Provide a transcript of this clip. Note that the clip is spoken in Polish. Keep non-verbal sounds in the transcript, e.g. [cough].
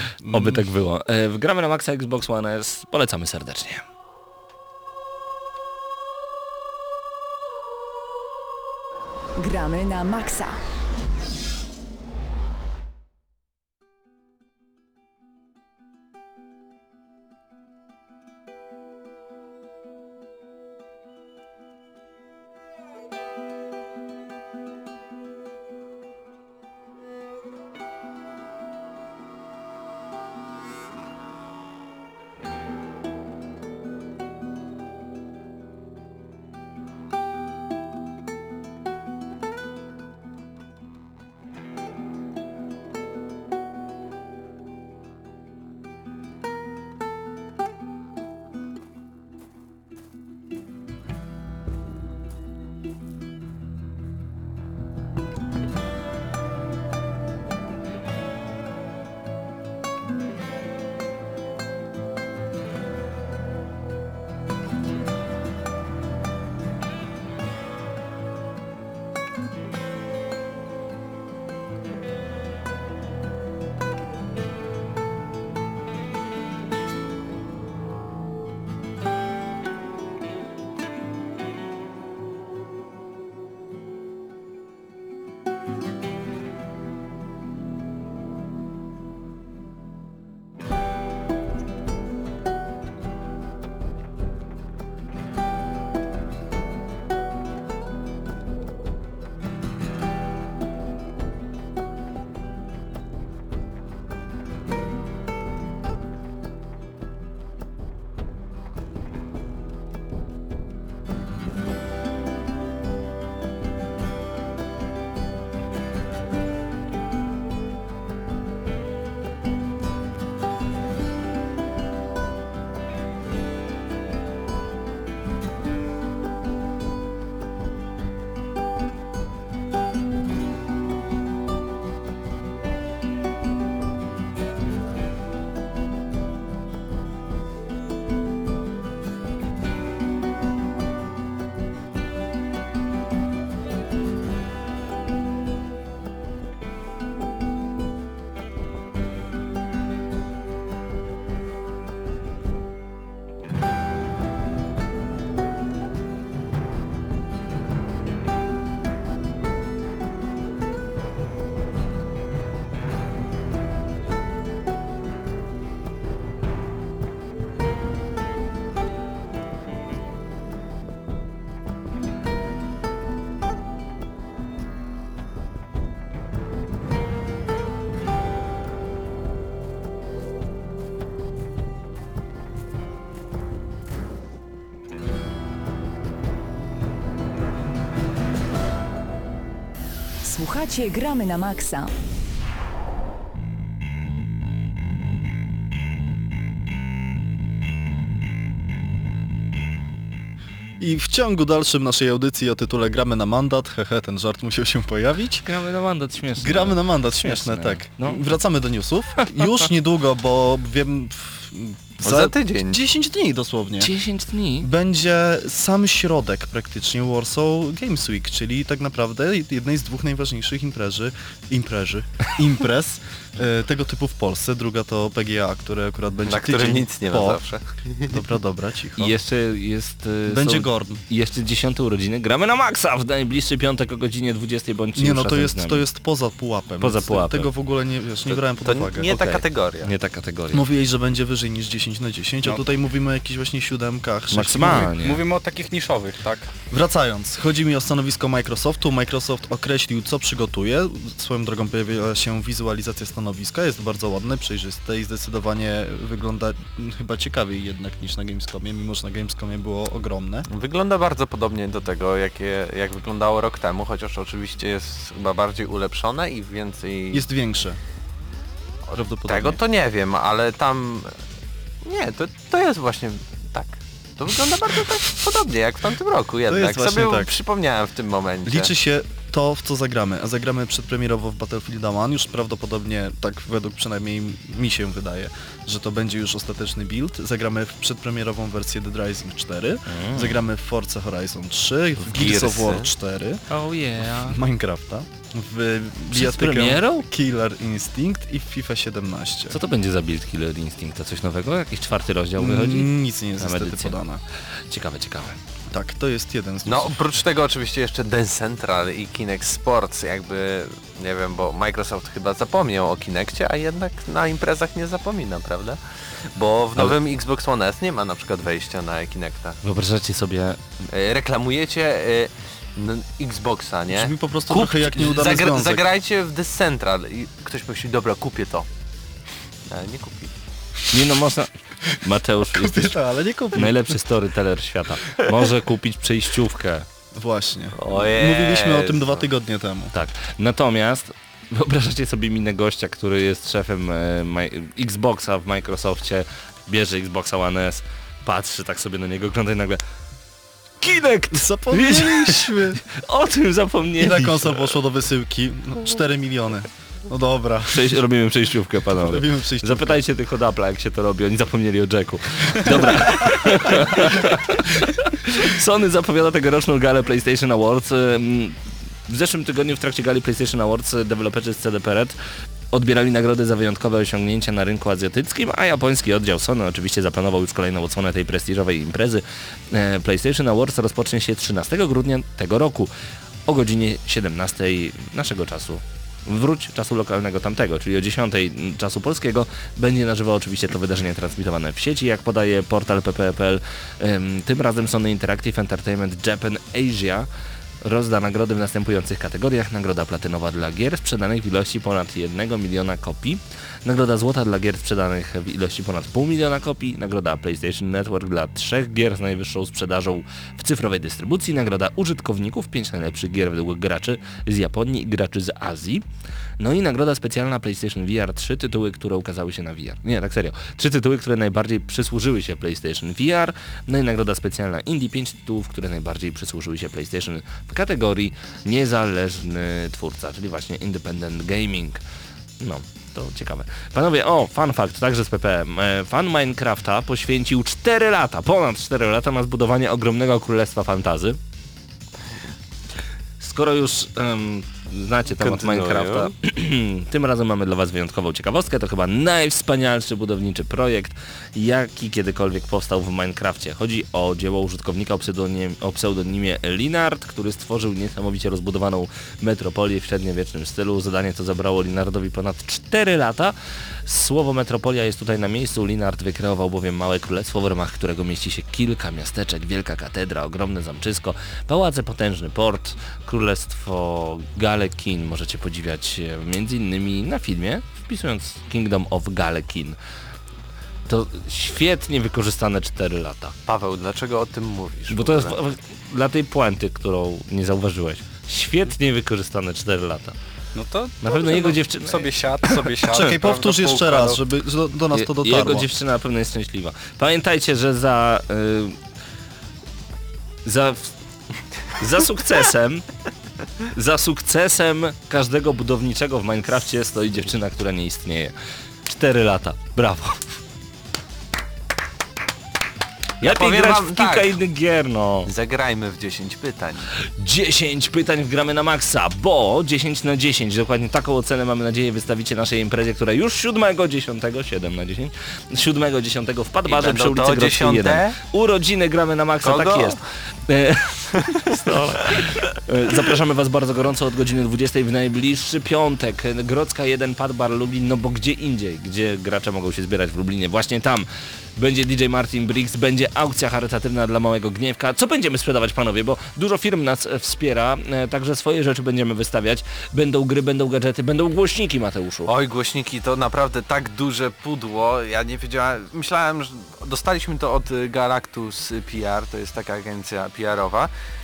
Oby tak było. E, w gramy na Maxa Xbox One S, polecamy serdecznie. Gramy na maksa. Słuchacie Gramy na Maxa. I w ciągu dalszym naszej audycji o tytule Gramy na mandat, hehe, ten żart musiał się pojawić. Gramy na mandat, śmieszne. Gramy na mandat, śmieszne, śmieszne tak. No. Wracamy do newsów. Już [laughs] niedługo, bo wiem, w- Za tydzień. 10 dni dosłownie. 10 dni. Będzie sam środek praktycznie Warsaw Games Week, czyli tak naprawdę jednej z dwóch najważniejszych imprezy, imprezy, imprez tego typu w Polsce. Druga to PGA, które akurat będzie Na którym nic nie ma po. zawsze. Dobra, dobra, cicho. I jeszcze jest... y, Będzie są- Gorn. I jeszcze dziesiąte urodziny. Gramy na maksa w najbliższy piątek o godzinie 20 bądź Nie no, to jest, to jest poza pułapem. Poza więc pułapem. Tego w ogóle nie, wiesz, nie brałem pod To uwagę. nie ta Okej. kategoria. Nie ta kategoria. Mówiłeś, że będzie wyżej niż 10 na 10, a No. tutaj mówimy o jakichś właśnie siódemkach, sześciu. Maksymalnie. Mówimy o takich niszowych, tak? Wracając, chodzi mi o stanowisko Microsoftu. Microsoft określił, co przygotuje. Swoją drogą pojawiła się wizualizacja stanowiska, jest bardzo ładne, przejrzyste i zdecydowanie wygląda chyba ciekawiej jednak niż na Gamescomie, mimo że na Gamescomie było ogromne. Wygląda bardzo podobnie do tego, jakie, jak wyglądało rok temu, chociaż oczywiście jest chyba bardziej ulepszone i więcej... Jest większe. Prawdopodobnie. Tego to nie wiem, ale tam... Nie, to, to jest właśnie tak. To wygląda bardzo tak podobnie jak w tamtym roku jednak. Sobie tak. przypomniałem w tym momencie. Liczy się to, w co zagramy, a zagramy przedpremierowo w Battlefield 1, już prawdopodobnie, tak według przynajmniej mi się wydaje, że to będzie już ostateczny build. Zagramy w przedpremierową wersję Dead Rising 4, zagramy w Forza Horizon 3, w Gears of. War 4, Oh yeah. w Minecrafta, w bijatykę? Killer Instinct i w FIFA 17. Co to będzie za build Killer Instinct? To coś nowego? Jakiś czwarty rozdział wychodzi? Mm, Nic nie jest niestety podane. Ciekawe, ciekawe. Tak, to jest jeden z No, oprócz tego oczywiście jeszcze Dance Central i Kinect Sports, jakby, nie wiem, bo Microsoft chyba zapomniał o Kinectie, a jednak na imprezach nie zapomina, prawda? Bo w Ale- nowym Xbox One S nie ma na przykład wejścia na Kinecta. Wyobrażacie sobie... E, Reklamujecie e, Xboxa, nie? Brzmi po prostu Kup- trochę jak nieudany zagra- związek. Zagrajcie w Dance Central i ktoś myśli, dobra, kupię to. Ale nie kupi. Nie no, można... Mateusz, jesteś to, ale nie kupię. najlepszy storyteller świata. Może kupić przejściówkę. Właśnie. Mówiliśmy o tym dwa tygodnie temu. Tak. Natomiast wyobrażacie sobie minę gościa, który jest szefem e, Xboxa w Microsoftie, bierze Xboxa One S, patrzy tak sobie na niego, ogląda i nagle Kinect! Zapomnieliśmy! [laughs] O tym Ile zapomnieliśmy. konsol poszło do wysyłki? No, 4 miliony. No dobra. Przejść, robimy przejściówkę, panowie. Robimy przejście. Zapytajcie tych od Apple'a, jak się to robi, oni zapomnieli o Jacku. Dobra. [laughs] Sony zapowiada tegoroczną galę PlayStation Awards. W zeszłym tygodniu w trakcie gali PlayStation Awards deweloperzy z CD Projekt odbierali nagrody za wyjątkowe osiągnięcia na rynku azjatyckim, a japoński oddział Sony oczywiście zaplanował już kolejną odsłonę tej prestiżowej imprezy. E, PlayStation Awards rozpocznie się 13 grudnia tego roku o godzinie 17 naszego czasu. Wróć czasu lokalnego tamtego, czyli o 10 czasu polskiego. Będzie na żywo oczywiście to wydarzenie transmitowane w sieci, jak podaje portal pp.pl. Ym, Tym razem Sony Interactive Entertainment Japan Asia rozda nagrody w następujących kategoriach. Nagroda platynowa dla gier sprzedanych w ilości ponad 1 miliona kopii. Nagroda złota dla gier sprzedanych w ilości ponad pół miliona kopii. Nagroda PlayStation Network dla trzech gier z najwyższą sprzedażą w cyfrowej dystrybucji. Nagroda użytkowników, 5 najlepszych gier według graczy z Japonii i graczy z Azji. No i nagroda specjalna PlayStation VR, trzy tytuły, które ukazały się na VR. Nie, tak serio. Trzy tytuły, które najbardziej przysłużyły się PlayStation VR. No i nagroda specjalna Indie, pięć tytułów, które najbardziej przysłużyły się PlayStation w kategorii niezależny twórca, czyli właśnie Independent Gaming. No, to ciekawe. Panowie, o, fun fact, także z PPM. E, Fan Minecrafta poświęcił 4 lata, ponad 4 lata na zbudowanie ogromnego królestwa fantazy. Skoro już znacie temat Kontynuuję. Minecrafta, [clears throat] tym razem mamy dla Was wyjątkową ciekawostkę. To chyba najwspanialszy budowniczy projekt, jaki kiedykolwiek powstał w Minecrafcie. Chodzi o dzieło użytkownika o pseudonimie, o pseudonimie Linard, który stworzył niesamowicie rozbudowaną metropolię w średniowiecznym stylu. Zadanie to zabrało Linardowi ponad 4 lata. Słowo metropolia jest tutaj na miejscu. Linard wykreował bowiem małe królestwo, w ramach którego mieści się kilka miasteczek, wielka katedra, ogromne zamczysko, pałace, potężny port, królestwo Galekin. Możecie podziwiać e, innymi na filmie, wpisując Kingdom of Galekin. To świetnie wykorzystane 4 lata. Paweł, dlaczego o tym mówisz? Bo to jest dla tej puenty, którą nie zauważyłeś. Świetnie wykorzystane 4 lata. No to Na pewno jego no, dziewczyna- sobie siadł, sobie siadł. Czekaj, powtórz jeszcze raz, żeby do, nas to dotarło. Jego dziewczyna na pewno jest szczęśliwa. Pamiętajcie, że za... y, Za, za sukcesem, za sukcesem każdego budowniczego w Minecrafcie stoi dziewczyna, która nie istnieje. Cztery lata. Brawo. Lepiej powiem grać wam w kilka tak. innych gier, no. Zagrajmy w 10 pytań. 10 pytań wgramy na maksa, bo 10 na 10, dokładnie taką ocenę mamy nadzieję wystawicie naszej imprezie, która już 7, 10, 7 na 10, 7, 10 w Padbarze przy ulicy Grodzkiej 1. dziesiąte? Urodziny gramy na maksa, Kogo? tak jest. E, [laughs] E, Zapraszamy Was bardzo gorąco od godziny 20 w najbliższy piątek. E, Grodzka 1, Padbar Lublin, no bo gdzie indziej, gdzie gracze mogą się zbierać w Lublinie, właśnie tam. Będzie DJ Martin Briggs, będzie aukcja charytatywna dla Małego Gniewka. Co będziemy sprzedawać, panowie? Bo dużo firm nas e, wspiera, e, także swoje rzeczy będziemy wystawiać. Będą gry, będą gadżety, będą głośniki, Mateuszu. Oj, głośniki to naprawdę tak duże pudło. Ja nie wiedziałem, myślałem, że dostaliśmy to od y, Galactus PR, to jest taka agencja PR-owa.